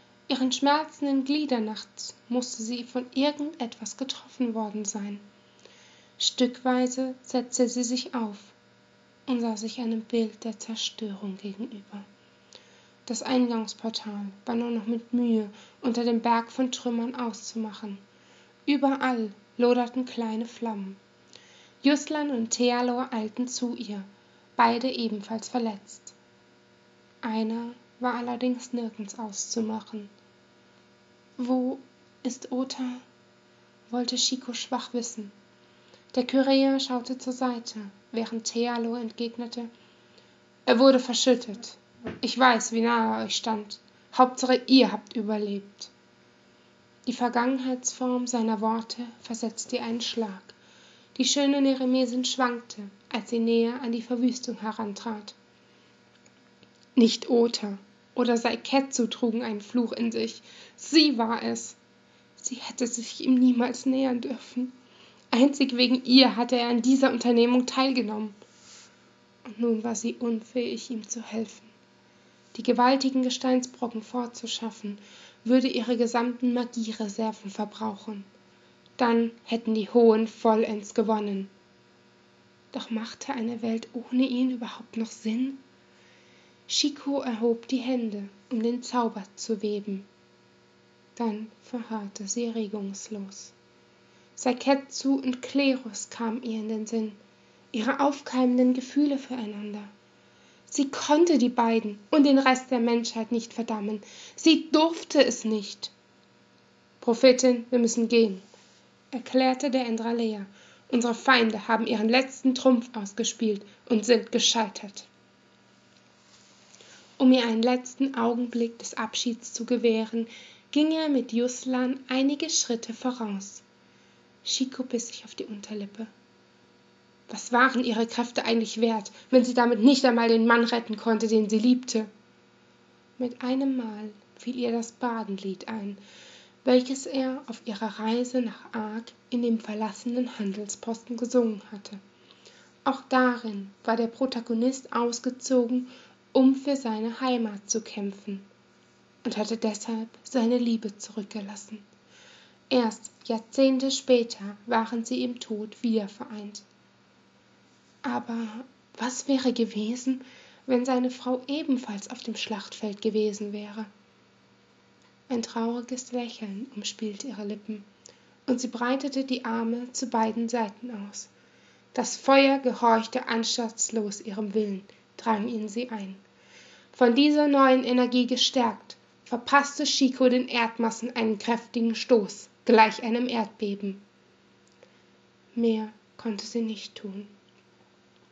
Ihren schmerzenden Gliedern nachts musste sie von irgendetwas getroffen worden sein. Stückweise setzte sie sich auf und sah sich einem Bild der Zerstörung gegenüber. Das Eingangsportal war nur noch mit Mühe unter dem Berg von Trümmern auszumachen. Überall loderten kleine Flammen. Justlan und Thealor eilten zu ihr, beide ebenfalls verletzt. Einer war allerdings nirgends auszumachen. Wo ist Ota? wollte Chico schwach wissen. Der Kyräer schaute zur Seite, während Thealo entgegnete: Er wurde verschüttet. Ich weiß, wie nahe er euch stand. Hauptsache, ihr habt überlebt. Die Vergangenheitsform seiner Worte versetzte ihr einen Schlag. Die schöne Neremesin schwankte, als sie näher an die Verwüstung herantrat. Nicht Ota oder Saiketsu trugen einen Fluch in sich. Sie war es. Sie hätte sich ihm niemals nähern dürfen. Einzig wegen ihr hatte er an dieser Unternehmung teilgenommen. Und nun war sie unfähig, ihm zu helfen. Die gewaltigen Gesteinsbrocken fortzuschaffen, würde ihre gesamten Magiereserven verbrauchen. Dann hätten die Hohen vollends gewonnen. Doch machte eine Welt ohne ihn überhaupt noch Sinn? Chico erhob die Hände, um den Zauber zu weben. Dann verharrte sie regungslos. Saketsu und Klerus kamen ihr in den Sinn, ihre aufkeimenden Gefühle füreinander. Sie konnte die beiden und den Rest der Menschheit nicht verdammen. Sie durfte es nicht. Prophetin, wir müssen gehen, erklärte der Endralea. Unsere Feinde haben ihren letzten Trumpf ausgespielt und sind gescheitert. Um ihr einen letzten Augenblick des Abschieds zu gewähren, ging er mit Juslan einige Schritte voraus. Chico biss sich auf die Unterlippe. Was waren ihre Kräfte eigentlich wert, wenn sie damit nicht einmal den Mann retten konnte, den sie liebte? Mit einem Mal fiel ihr das Badenlied ein, welches er auf ihrer Reise nach Ark in dem verlassenen Handelsposten gesungen hatte. Auch darin war der Protagonist ausgezogen, um für seine Heimat zu kämpfen, und hatte deshalb seine Liebe zurückgelassen. Erst Jahrzehnte später waren sie im Tod wieder vereint. Aber was wäre gewesen, wenn seine Frau ebenfalls auf dem Schlachtfeld gewesen wäre? Ein trauriges Lächeln umspielte ihre Lippen, und sie breitete die Arme zu beiden Seiten aus. Das Feuer gehorchte anstandslos ihrem Willen, drang in sie ein. Von dieser neuen Energie gestärkt, verpasste Chico den Erdmassen einen kräftigen Stoß, gleich einem Erdbeben. Mehr konnte sie nicht tun.